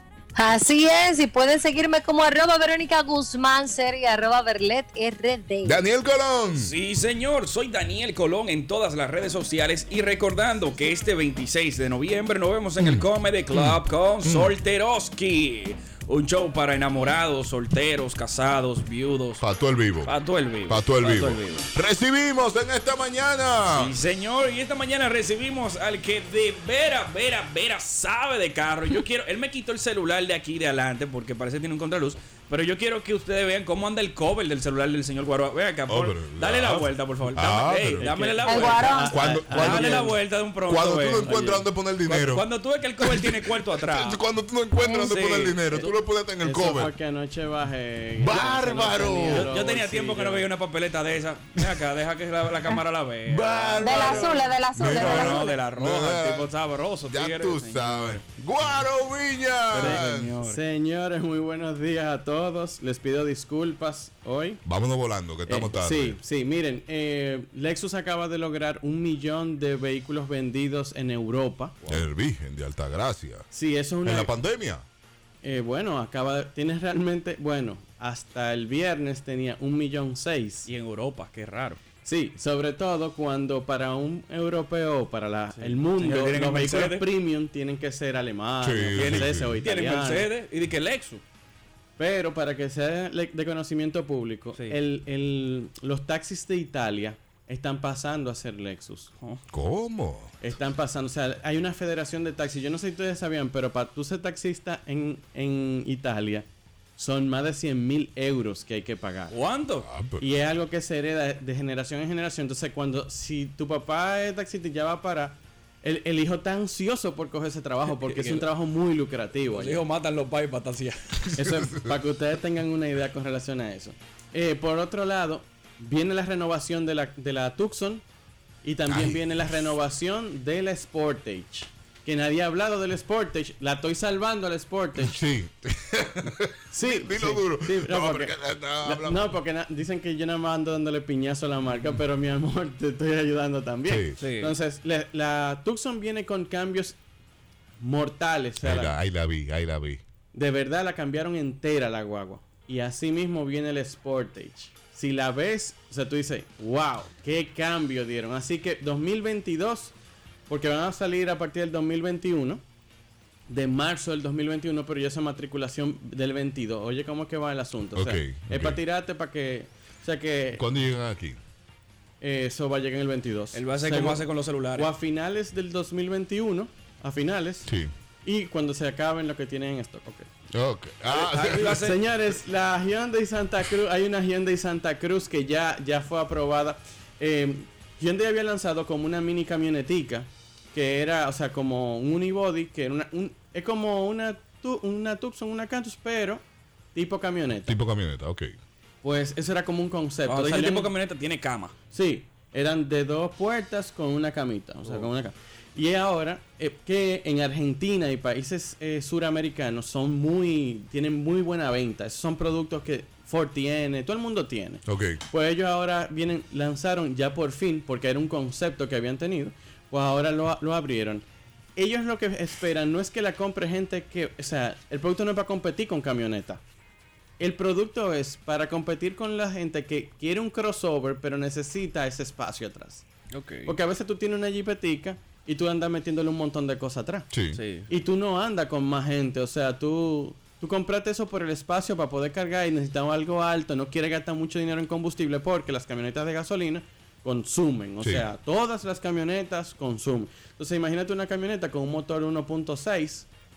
Así es, y pueden seguirme como arroba Verónica Guzmán Ser y arroba Berlet RD. Daniel Colón. Sí, señor, soy Daniel Colón en todas las redes sociales y recordando que este 26 de noviembre nos vemos Mm. en el Comedy Club con Solteroski. Un show para enamorados, solteros, casados, viudos. Pa' todo el vivo. Para todo el vivo. Pa' todo el Pa' vivo. Recibimos en esta mañana. Sí, señor, y esta mañana recibimos al que de vera, vera, vera sabe de carro. Yo quiero, él me quitó el celular de aquí de adelante porque parece que tiene un contraluz, pero yo quiero que ustedes vean cómo anda el cover del celular del señor Guaroa. Ven acá, Oh, por- pero- dale la ah. vuelta, por favor. Dame, Ah, ey, pero- dámele la El vuelta. Ah, Guaroa. Cuando- dale cuando- la vuelta de un pronto. Cuando tú ven. no encuentras dónde poner dinero. Cuando tú ves que el cover tiene cuarto atrás. Cuando tú no encuentras dónde Sí. poner dinero, tú lo pones en el Eso fue cover. que anoche bajé. ¡Bárbaro! Se lo Yo, yo tenía bolsillo. tiempo que no veía una papeleta de esa. Ven acá, deja que la, la cámara la vea. Bárbaro. Del azul, del azul, del Mira, No, azul. no, de la roja, el tipo sabroso. Ya tigre, tú señor. sabes. Guaro Viña. Señor. Señores, muy buenos días a todos. Les pido disculpas hoy. Vámonos volando, que estamos Eh, tarde. Sí, sí, miren, eh, Lexus acaba de lograr un millón de vehículos vendidos en Europa. El Virgen de Altagracia. Sí, eso es En una... la pandemia. eh, bueno, acaba de... Tienes realmente... Bueno, hasta el viernes tenía un millón seis. Y en Europa, qué raro. Sí, sobre todo cuando para un europeo, para la, el Señores, mundo, tienen los un vehículos Mercedes. premium tienen que ser alemanes, Sí, sí, franceses sí. o Tienen italianos. Mercedes y de que Lexus. Pero para que sea le- de conocimiento público, Sí. el, el- los taxis de Italia están pasando a ser Lexus. ¿Cómo? Están pasando, o sea, hay una federación de taxis. Yo no sé si ustedes sabían, pero para tú ser taxista en, en Italia son más de 100 mil euros que hay que pagar. ¿Cuánto? Ah, pero- Y es algo que se hereda de generación en generación. Entonces, cuando si tu papá es taxista y ya va para... El, el hijo está ansioso por coger ese trabajo porque es un trabajo muy lucrativo. Los allá. hijos matan los pais para tasear. Eso es para que ustedes tengan una idea con relación a eso. Eh, por otro lado, viene la renovación de la, de la Tucson y también Ay. viene la renovación de la Sportage. Que nadie ha hablado del Sportage. La estoy salvando a la Sportage. Sí. Sí, Dilo sí, duro. sí, no, No, eh, porque, porque- no, la- hablamos. no, porque na- dicen que yo nada más ando dándole piñazo a la marca, pero mi amor, te estoy ayudando Sí. también. Sí. Entonces, le- la Tucson viene con cambios mortales. o sea, Ahí la- la, ahí la vi, ahí la vi. de verdad la cambiaron entera la guagua. Y así mismo viene el Sportage. Si la ves, o sea, tú dices, wow, qué cambio dieron. Así que 2022, porque van a salir a partir del 2021, de marzo del 2021, pero ya esa matriculación del 22. Oye, ¿cómo es que va el asunto? O sea, Ok, es ok. para tirarte para que... O sea que ¿Cuándo llegan aquí? eh, eso va a llegar en el 22. Él va a hacer como Según- hace con los celulares. O a finales del 2021, a finales, Sí. y cuando se acaben lo que tienen en stock. ok. Ok. Ah, Ahí va a ser- Señores, la Hyundai Santa Cruz, hay una Hyundai Santa Cruz que ya, ya fue aprobada. Eh, Hyundai había lanzado como una mini camionetica, que era, o sea, como un unibody, que era una, un- es como una, tu- una Tucson, una Cantus, pero tipo camioneta. tipo camioneta, ok. Pues eso era como un concepto. Cuando sea, Ellos el tipo tienen- camioneta tiene cama. Sí, eran de dos puertas con una camita, o sea, con una cama. Y ahora eh, que en Argentina y países eh, suramericanos son muy tienen muy buena venta, esos son productos que Ford tiene, todo el mundo tiene. Ok. Pues ellos ahora vienen lanzaron ya por fin porque era un concepto que habían tenido, pues ahora lo, lo abrieron. Ellos lo que esperan no es que la compre gente que, o sea, el producto no es para competir con camioneta. El producto es para competir con la gente que quiere un crossover, pero necesita ese espacio atrás. Ok. Porque a veces tú tienes una jipetica y tú andas metiéndole un montón de cosas atrás. Sí. Sí. Y tú no andas con más gente, o sea, tú, tú compraste eso por el espacio para poder cargar y necesitamos algo alto, no quieres gastar mucho dinero en combustible porque las camionetas de gasolina consumen, o Sí. sea, todas las camionetas consumen. Entonces imagínate una camioneta con un motor 1.6,